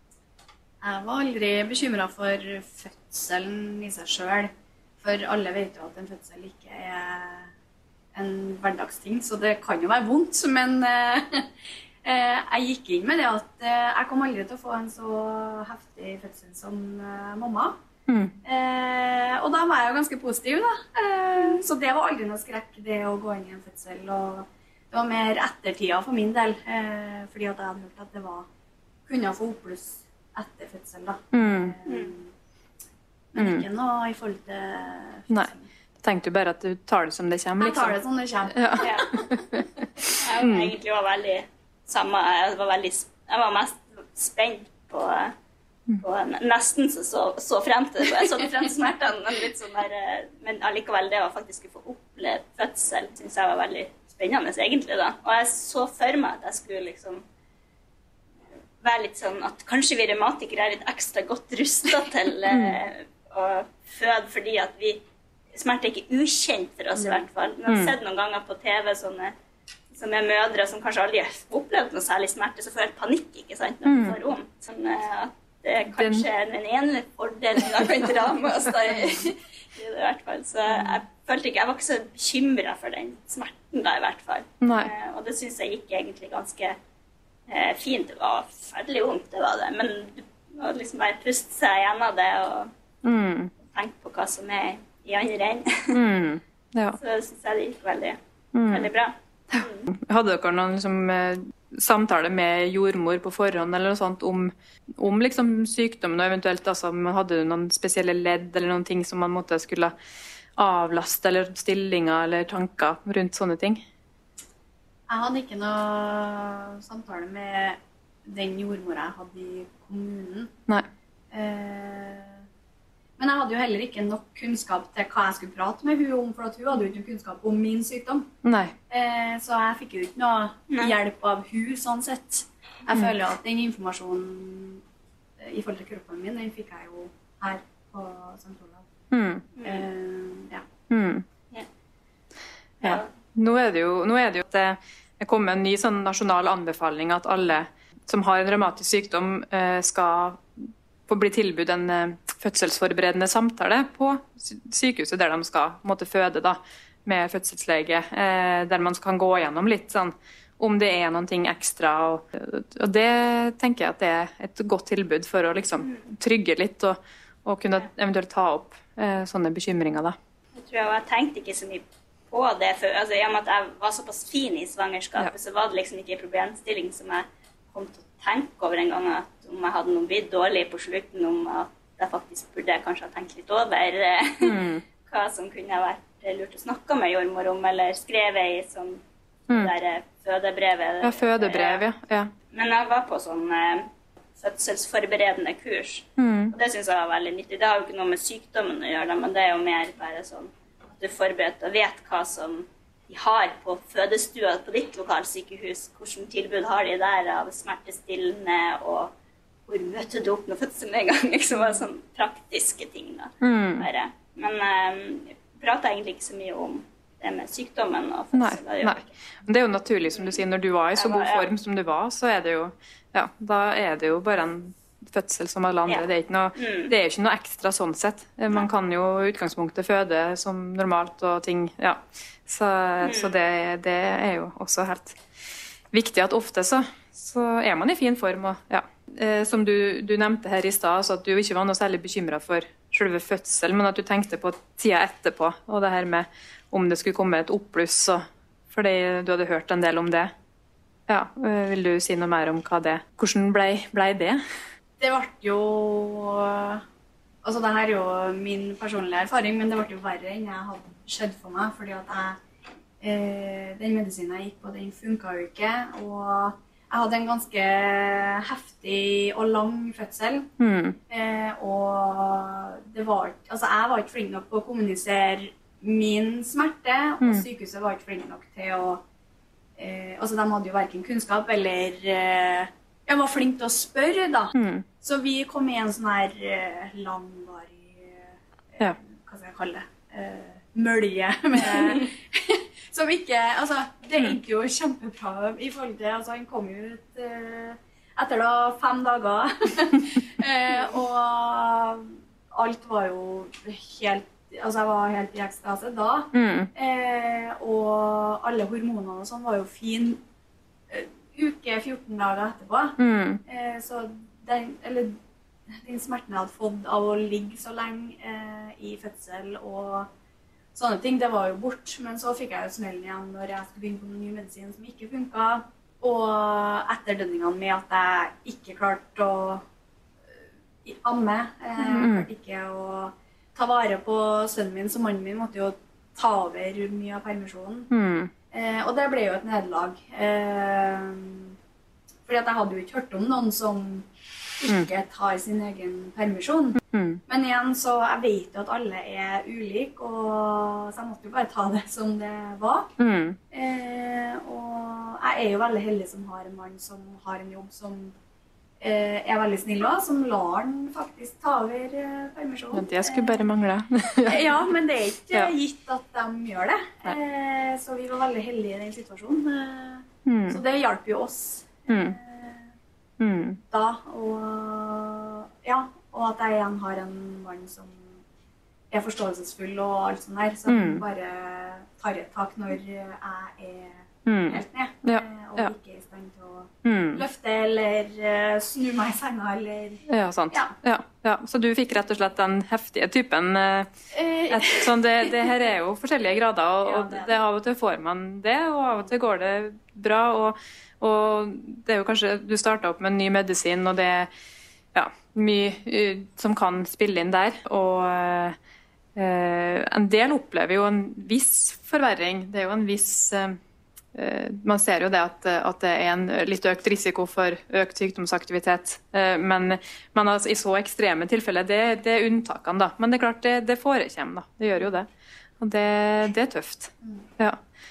Jeg var aldri bekymra for fødselen i seg sjøl. For alle vet jo at en fødsel ikke er en hverdagsting, så det kan jo være vondt. Men eh, eh, jeg gikk inn med det at eh, jeg kom aldri til å få en så heftig fødsel som mamma. Mm. Eh, og da var jeg jo ganske positiv, da. Eh, så det var aldri noe skrekk, det å gå inn i en fødsel. Og det var mer ettertida for min del, eh, fordi at jeg hadde hørt at det var kunne få oppbluss etter fødsel, da. Mm. Eh, Men ikke noe i forhold til Nei. fødselen. Tenkte du bare at du tar det som det kommer, Jeg tar det liksom? som det kommer. Ja. Ja. Jeg var egentlig var veldig samme. Jeg var, veldig, jeg var mest spent på, på Nesten så, så, så frem til det. Jeg så frem til smertene, men litt sånn der, eh, men allikevel det å faktisk få oppleve fødsel syns jeg var veldig spennende, egentlig. da. Og jeg så for meg at jeg skulle liksom være litt sånn at kanskje vi revmatikere er litt ekstra godt rusta til eh, å føde fordi at vi Smerte er ikke ukjent for oss, i hvert fall. Vi har sett noen ganger på TV sånne som er mødre som kanskje aldri har opplevd noe særlig smerte, så får jeg panikk ikke sant, når de får vondt. Sånn eh, at det er kanskje den ene fordelen jeg kan dra med oss da, i, i det hvert fall. Så jeg følte ikke, jeg var ikke så bekymra for den smerten da, i hvert fall. Eh, og det syns jeg gikk egentlig ganske eh, fint. Det var forferdelig vondt, det var det. Men å liksom bare puste seg gjennom det og Mm. tenke på hva som er i andre enden. Mm. Ja. Så syns jeg det gikk veldig, Mm. veldig bra. Hadde dere noen liksom, eh, samtale med jordmor på forhånd eller noe sånt om, om liksom, sykdommen, og eventuelt altså, hadde du noen spesielle ledd eller noen ting som man måtte skulle avlaste, eller stillinger eller tanker rundt sånne ting? Jeg hadde ikke noe samtale med den jordmora jeg hadde i kommunen. Nei. Eh, men jeg hadde jo heller ikke nok kunnskap til hva jeg skulle prate med hun om, for at hun hadde jo ikke noe kunnskap om min sykdom. Nei. Eh, så jeg fikk jo ikke noe Nei. hjelp av hun sånn sett. Jeg føler at den informasjonen i forhold til kroppen min, den fikk jeg jo her på St. Olav. Mm. Eh, ja. Mm. Ja. Nå er det jo, nå er det jo at det er kommet en ny sånn nasjonal anbefaling at alle som har en revmatisk sykdom, eh, skal få bli tilbudt en eh, fødselsforberedende samtale på sykehuset der de skal måtte føde da, med fødselslege. Eh, der man kan gå gjennom litt sånn om det er ting ekstra. Og, og det tenker jeg at det er et godt tilbud for å liksom trygge litt og, og kunne eventuelt ta opp eh, sånne bekymringer. da. Jeg tror jeg, jeg tenkte ikke så mye på det før. Altså, I og med at jeg var såpass fin i svangerskapet, Ja. så var det liksom ikke en problemstilling som jeg kom til å tenke over en gang. At om jeg hadde noe blitt dårlig på slutten, om at jeg faktisk burde kanskje ha tenkt litt over Mm. hva som kunne vært lurt å snakke med jordmor om, eller skrevet i sånn Mm. det der eh, fødebrevet. Ja, fødebrev, ja. ja. Men jeg var på sånn eh, fødselsforberedende kurs. Mm. Og det syns jeg var veldig nyttig. Det har jo ikke noe med sykdommen å gjøre, men det er jo mer bare sånn at du er forberedt og vet hva som de har på fødestua på ditt lokalsykehus. Hvilket tilbud har de der av smertestillende, og hvor møter du opp når fødselen er i gang? Liksom bare sånn praktiske ting. da. Mm. Men um, jeg prata egentlig ikke så mye om det med sykdommen og Nei, fødsel. Nei. Men det er jo naturlig, som du sier, når du var i så var- god form som du var, så er det jo Ja, da er det jo bare en fødsel som alle andre. Ja. Det, er ikke noe, Mm. det er ikke noe ekstra sånn sett. Man kan jo i utgangspunktet føde som normalt og ting Ja. Så, Mm. så det, det er jo også helt viktig at ofte så, så er man i fin form. Og, ja. eh, som du, du nevnte her i stad, at du ikke var noe særlig bekymra for selve fødselen, men at du tenkte på tida etterpå, og det her med om det skulle komme et oppbluss, og, fordi du hadde hørt en del om det. Ja, eh, Vil du si noe mer om hva det Hvordan ble, ble det? Det ble jo Altså, det her er jo min personlige erfaring, men det ble jo verre enn jeg hadde skjedd for meg. Fordi at jeg eh, Den medisinen jeg gikk på, den funka jo ikke. Og jeg hadde en ganske heftig og lang fødsel. Hmm. Eh, og det var ikke Altså, jeg var ikke flink nok på å kommunisere min smerte, og sykehuset var ikke flink nok til å eh, Altså, de hadde jo verken kunnskap eller eh, Jeg var flink til å spørre, da. Mm. Så vi kom i en sånn her eh, langvarig eh, Ja. Hva skal jeg kalle det? Eh, mølje med Som ikke Altså, det gikk jo kjempebra i forhold til Altså, han kom jo ut eh, etter da fem dager. eh, og alt var jo helt Altså, jeg var helt i ekstase da. Mm. Eh, og alle hormonene og sånn var jo fin uh, uke 14 dager etterpå. Mm. Eh, så den, eller, den smerten jeg hadde fått av å ligge så lenge eh, i fødsel og sånne ting, det var jo bort. Men så fikk jeg jo smellen igjen når jeg skulle begynne på noen ny medisin som ikke funka. Og etterdønningene med at jeg ikke klarte å eh, amme. Eh, jeg Mm. klarte ikke å ta vare på sønnen min, så mannen min måtte jo ta over mye av permisjonen. Mm. Eh, og det ble jo et nederlag. Eh, fordi at jeg hadde jo ikke hørt om noen som ikke tar sin egen permisjon. Mm. Men igjen, så jeg vet jo at alle er ulike, og så jeg måtte jo bare ta det som det var. Mm. Eh, og jeg er jo veldig heldig som har en mann som har en jobb som er veldig snill òg, som lar han faktisk ta over eh, permisjonen. Det skulle bare mangle. Eh, Ja, men det er ikke Ja. gitt at de gjør det. Eh, så vi var veldig heldige i den situasjonen. Eh, Mm. Så det hjalp jo oss Mm. eh, Mm. da. Og, ja, og at jeg igjen har en mann som er forståelsesfull og alt sånt der, som Mm. bare tar et tak når jeg er Mm. helt ned. Ja, eh, Og ja. ikke er i stand til å Mm. løfte eller eh, snu meg i senga eller Ja, sant. Ja. Ja, ja. Så du fikk rett og slett den heftige typen. eh, Eh, Et, sånn det, det her er jo forskjellige grader, og, og det av og til får man det, og av og til går det bra. Og, og det er jo kanskje Du starta opp med en ny medisin, og det er ja, mye som kan spille inn der. Og eh, en del opplever jo en viss forverring. Det er jo en viss eh, man ser jo det at, at det er en litt økt risiko for økt sykdomsaktivitet. Eh, Men, men altså, i så ekstreme tilfeller, det, det er unntakene, da. Men det er klart, det, det forekommer, da. Det gjør jo det. Og det, det er tøft. Ja.